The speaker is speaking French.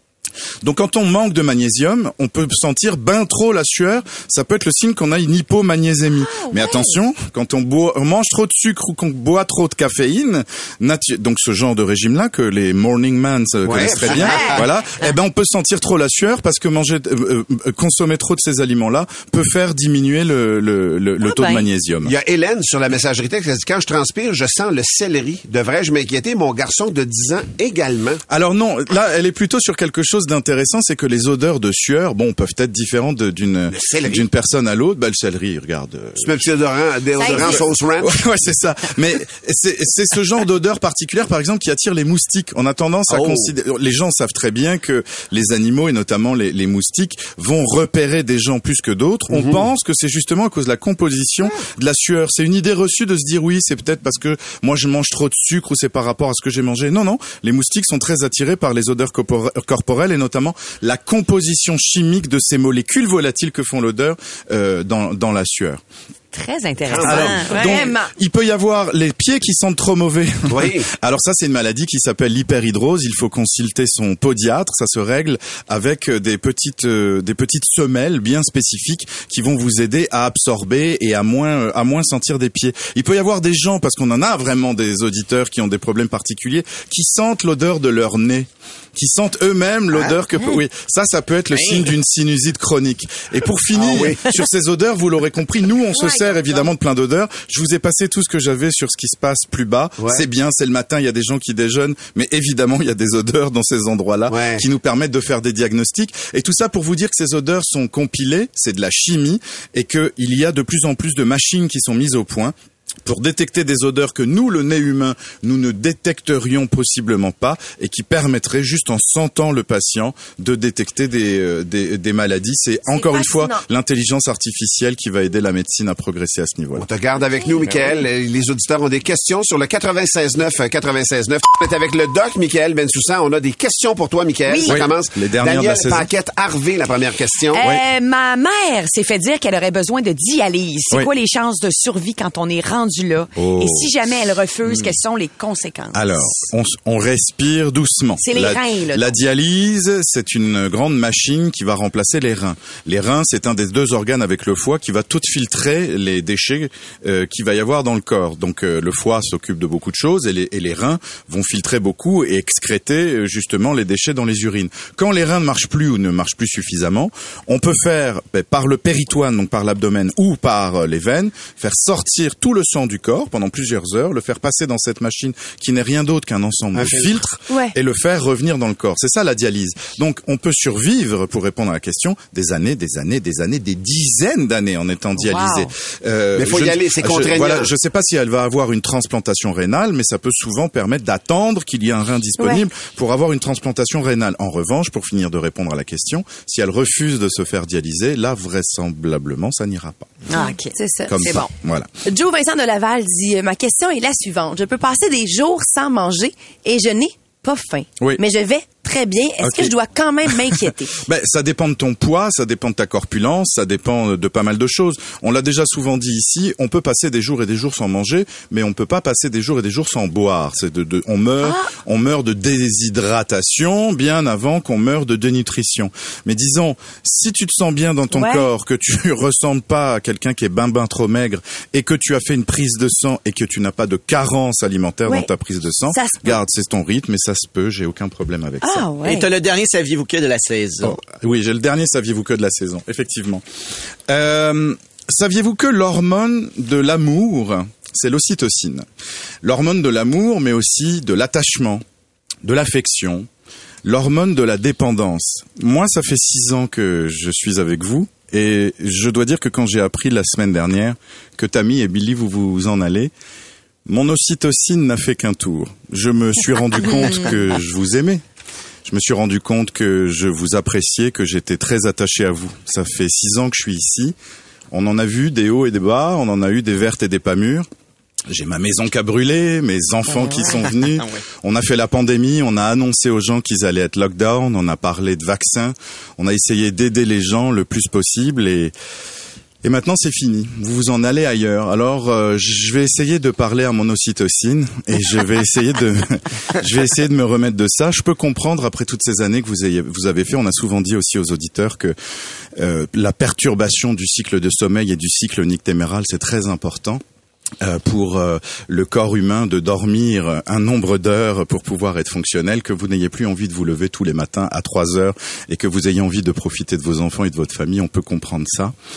Donc quand on manque de magnésium, on peut sentir ben trop la sueur. Ça peut être le signe qu'on a une hypomagnésémie. Mais attention, quand on, boit, on mange trop de sucre ou qu'on boit trop de caféine, donc ce genre de régime-là que les morning man se connaissent très bien, voilà, eh ben on peut sentir trop la sueur parce que manger, euh, euh, consommer trop de ces aliments-là peut faire diminuer le, le, le, le Ah taux ben. de magnésium. Il y a Hélène sur la messagerie texte qui a dit quand je transpire, je sens le céleri. Devrais-je m'inquiéter? Mon garçon de 10 ans également. Alors non, là, elle est plutôt sur quelque chose d'intéressant, c'est que les odeurs de sueur, bon, peuvent être différentes d'une personne à l'autre. Bah, le céleri, regarde. un petit déodorant, déodorant sauce ranch. Ouais, ouais, c'est ça. Mais c'est c'est ce genre d'odeur particulière, par exemple, qui attire les moustiques. On a tendance à Oh. considérer. Les gens savent très bien que les animaux et notamment les, les moustiques vont repérer des gens plus que d'autres. Mhm. On pense que c'est justement à cause de la composition de la sueur. C'est une idée reçue de se dire oui, c'est peut-être parce que moi je mange trop de sucre ou c'est par rapport à ce que j'ai mangé. Non, non. Les moustiques sont très attirés par les odeurs corpore- et notamment la composition chimique de ces molécules volatiles que font l'odeur euh, dans la sueur. Très intéressant. Alors, donc, Vraiment. il peut y avoir les pieds qui sentent trop mauvais. Oui. Alors ça, c'est une maladie qui s'appelle l'hyperhidrose. Il faut consulter son podiatre. Ça se règle avec des petites euh, des petites semelles bien spécifiques qui vont vous aider à absorber et à moins euh, à moins sentir des pieds. Il peut y avoir des gens parce qu'on en a vraiment des auditeurs qui ont des problèmes particuliers qui sentent l'odeur de leur nez qui sentent eux-mêmes l'odeur que peut... oui ça ça peut être le signe d'une sinusite chronique et pour finir sur ces odeurs vous l'aurez compris nous on se sert évidemment de plein d'odeurs je vous ai passé tout ce que j'avais sur ce qui se passe plus bas Ouais. c'est bien c'est le matin il y a des gens qui déjeunent mais évidemment il y a des odeurs dans ces endroits-là Ouais. qui nous permettent de faire des diagnostics et tout ça pour vous dire que ces odeurs sont compilées c'est de la chimie et que il y a de plus en plus de machines qui sont mises au point pour détecter des odeurs que nous, le nez humain, nous ne détecterions possiblement pas et qui permettraient juste en sentant le patient de détecter des, euh, des, des maladies. C'est encore une fois l'intelligence artificielle qui va aider la médecine à progresser à ce niveau-là. On te garde avec nous, Michael. Les auditeurs ont des questions sur le 96.9, euh, 96.9. On est avec le doc, Michael Bensoussan. On a des questions pour toi, Michael. Oui. Ça Oui. commence. Les dernières de Daniel la saison. Paquette Harvey, la première question. Euh, Ma mère s'est fait dire qu'elle aurait besoin de dialyse. C'est Oui. quoi les chances de survie quand on est rendu là. Oh. Et si jamais elle refuse, quelles sont les conséquences? Alors, on, on respire doucement. C'est les la, reins, là, La dialyse, c'est une grande machine qui va remplacer les reins. Les reins, c'est un des deux organes avec le foie qui va tout filtrer les déchets euh, qu'il va y avoir dans le corps. Donc, euh, le foie s'occupe de beaucoup de choses et les, et les reins vont filtrer beaucoup et excréter euh, justement les déchets dans les urines. Quand les reins ne marchent plus ou ne marchent plus suffisamment, on peut faire ben, par le péritoine, donc par l'abdomen ou par euh, les veines, faire sortir tout le sang du corps pendant plusieurs heures, le faire passer dans cette machine qui n'est rien d'autre qu'un ensemble Un de filtre. filtres Ouais. et le faire revenir dans le corps. C'est ça la dialyse. Donc on peut survivre, pour répondre à la question, des années, des années, des années, des dizaines d'années en étant dialysé. Wow. Euh, Mais faut je y ne- aller, c'est je- contraignant. Voilà, je sais pas si elle va avoir une transplantation rénale, mais ça peut souvent permettre d'attendre qu'il y ait un rein disponible pour avoir une transplantation rénale. En revanche, pour finir de répondre à la question, si elle refuse de se faire dialyser, là vraisemblablement ça n'ira pas. Ah, OK. C'est ça. Comme ça. bon. Voilà. Joe Vincent de Laval dit euh, Ma question est la suivante. Je peux passer des jours sans manger et je n'ai pas faim. Oui. Mais je vais très bien. Est-ce que je dois quand même m'inquiéter? Ben, ça dépend de ton poids, ça dépend de ta corpulence, ça dépend de pas mal de choses. On l'a déjà souvent dit ici, on peut passer des jours et des jours sans manger, mais on peut pas passer des jours et des jours sans boire. C'est de, de- on meurt, on meurt de déshydratation bien avant qu'on meure de dénutrition. Mais disons, si tu te sens bien dans ton Ouais. corps, que tu ressembles pas à quelqu'un qui est ben ben trop maigre et que tu as fait une prise de sang et que tu n'as pas de carence alimentaire Ouais. dans ta prise de sang, garde, c'est ton rythme et ça se peut, j'ai aucun problème avec ça. Ah ouais. Et t'as le dernier saviez-vous que de la saison. Oh, oui, j'ai le dernier saviez-vous que de la saison, effectivement. Euh, saviez-vous que l'hormone de l'amour, c'est l'ocytocine? L'hormone de l'amour, mais aussi de l'attachement, de l'affection, l'hormone de la dépendance. Moi, ça fait six ans que je suis avec vous. Et je dois dire que quand j'ai appris la semaine dernière que Tammy et Billy, vous vous en allez, mon ocytocine n'a fait qu'un tour. Je me suis rendu compte que je vous aimais. Je me suis rendu compte que je vous appréciais, que j'étais très attaché à vous. Ça fait six ans que je suis ici. On en a vu des hauts et des bas, on en a eu des vertes et des pas mûres. J'ai ma maison qui a brûlé, mes enfants qui sont venus. Ah. On a fait la pandémie, on a annoncé aux gens qu'ils allaient être lockdown, on a parlé de vaccins, on a essayé d'aider les gens le plus possible et et maintenant c'est fini. Vous vous en allez ailleurs. Alors euh, je vais essayer de parler à mon ocytocine et je vais essayer de je vais essayer de me remettre de ça. Je peux comprendre après toutes ces années que vous ayez vous avez fait. On a souvent dit aussi aux auditeurs que euh, la perturbation du cycle de sommeil et du cycle nictéméral c'est très important pour euh, le corps humain de dormir un nombre d'heures pour pouvoir être fonctionnel, que vous n'ayez plus envie de vous lever tous les matins à 3 heures et que vous ayez envie de profiter de vos enfants et de votre famille, on peut comprendre ça.